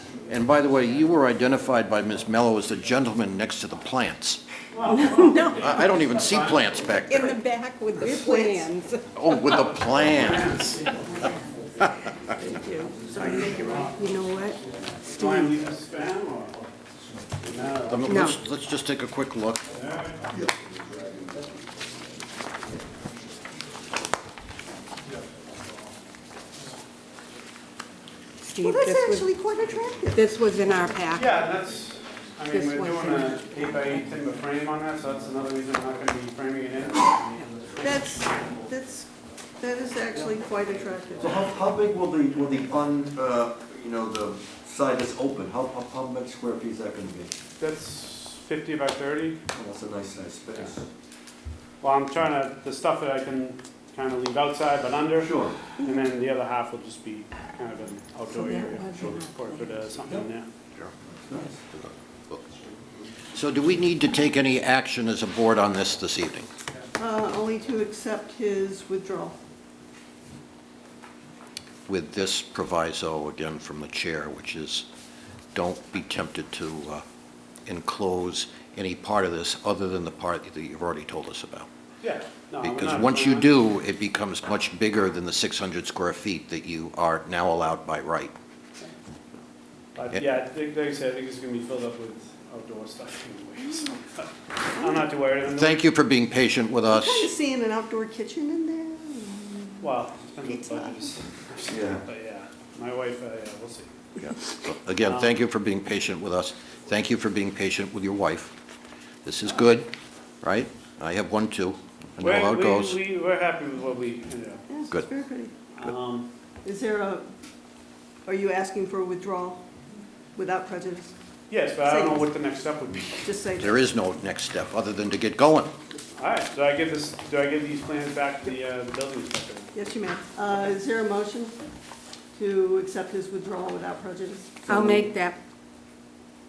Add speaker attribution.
Speaker 1: And by the way, you were identified by Ms. Mello as the gentleman next to the plants.
Speaker 2: Oh, No,
Speaker 1: I I don't even see plants back
Speaker 2: in
Speaker 1: there.
Speaker 2: the back with the
Speaker 3: With plans.
Speaker 2: plans.
Speaker 1: Oh, with the plants.
Speaker 3: Thank you. Sorry to make it wrong.
Speaker 2: You know what?
Speaker 4: Why,
Speaker 2: Steve,
Speaker 4: we just spam or?
Speaker 1: I mean,
Speaker 2: No.
Speaker 1: Um, Let's let's just take a quick look.
Speaker 3: Well,
Speaker 2: Steve,
Speaker 3: that's
Speaker 2: this was,
Speaker 3: actually quite attractive.
Speaker 2: this was in our pack.
Speaker 4: Yeah, that's, I mean,
Speaker 2: This
Speaker 4: we're
Speaker 2: one
Speaker 4: doing
Speaker 2: thing.
Speaker 4: a eight by eight timber frame on that, so that's another reason I'm not gonna be framing it in.
Speaker 3: That's, that's, that is actually quite attractive.
Speaker 5: So how, how big will the, will the un, uh, you know, the side that's open, how, how, how much square feet is that gonna be?
Speaker 4: That's fifty by thirty.
Speaker 5: Oh, That's a nice size space.
Speaker 4: Well, I'm trying to, the stuff that I can kind of leave outside but under,
Speaker 5: Sure.
Speaker 4: and then the other half will just be kind of an outdoor
Speaker 2: So that
Speaker 4: area.
Speaker 2: was
Speaker 4: Sure.
Speaker 2: an
Speaker 4: Or put uh, something in there.
Speaker 5: Nice.
Speaker 1: So do we need to take any action as a board on this this evening?
Speaker 3: Uh, Only to accept his withdrawal.
Speaker 1: with this proviso, again from the chair, which is, don't be tempted to uh, enclose any part of this other than the part that you've already told us about.
Speaker 4: Yeah. no, we're
Speaker 1: Because
Speaker 4: not-
Speaker 1: once
Speaker 4: we're
Speaker 1: you
Speaker 4: not-
Speaker 1: do, it becomes much bigger than the 600 square feet that you are now allowed by right.
Speaker 4: But yeah, I think- like I said, I think it's gonna be filled up with outdoor stuff anyway, so. I'm not too worried. I'm-
Speaker 1: Thank you for being patient with us.
Speaker 3: Kind of seeing an outdoor kitchen in there.
Speaker 4: Well, depends
Speaker 3: Pizza.
Speaker 4: on the budgets.
Speaker 5: Yeah.
Speaker 4: But yeah, my wife, uh, yeah, we'll see.
Speaker 1: Again, thank you for being patient with us. Thank you for being patient with your wife. This is good, right? I have one, too. I know
Speaker 4: We're-
Speaker 1: how it
Speaker 4: we-
Speaker 1: goes.
Speaker 4: We, we're happy with what we ended up.
Speaker 3: Yes,
Speaker 1: Good.
Speaker 3: it's very pretty.
Speaker 4: Um,
Speaker 3: Is there a, are you asking for a withdrawal without prejudice?
Speaker 4: yes, but I don't know what the next step would be.
Speaker 3: Just say.
Speaker 1: There is no next step other than to get going.
Speaker 4: All right, so I give this, do I give these plans back to the, uh, the building inspector?
Speaker 3: Yes, you may. Uh, Is there a motion to accept his withdrawal without prejudice?
Speaker 2: I'll make that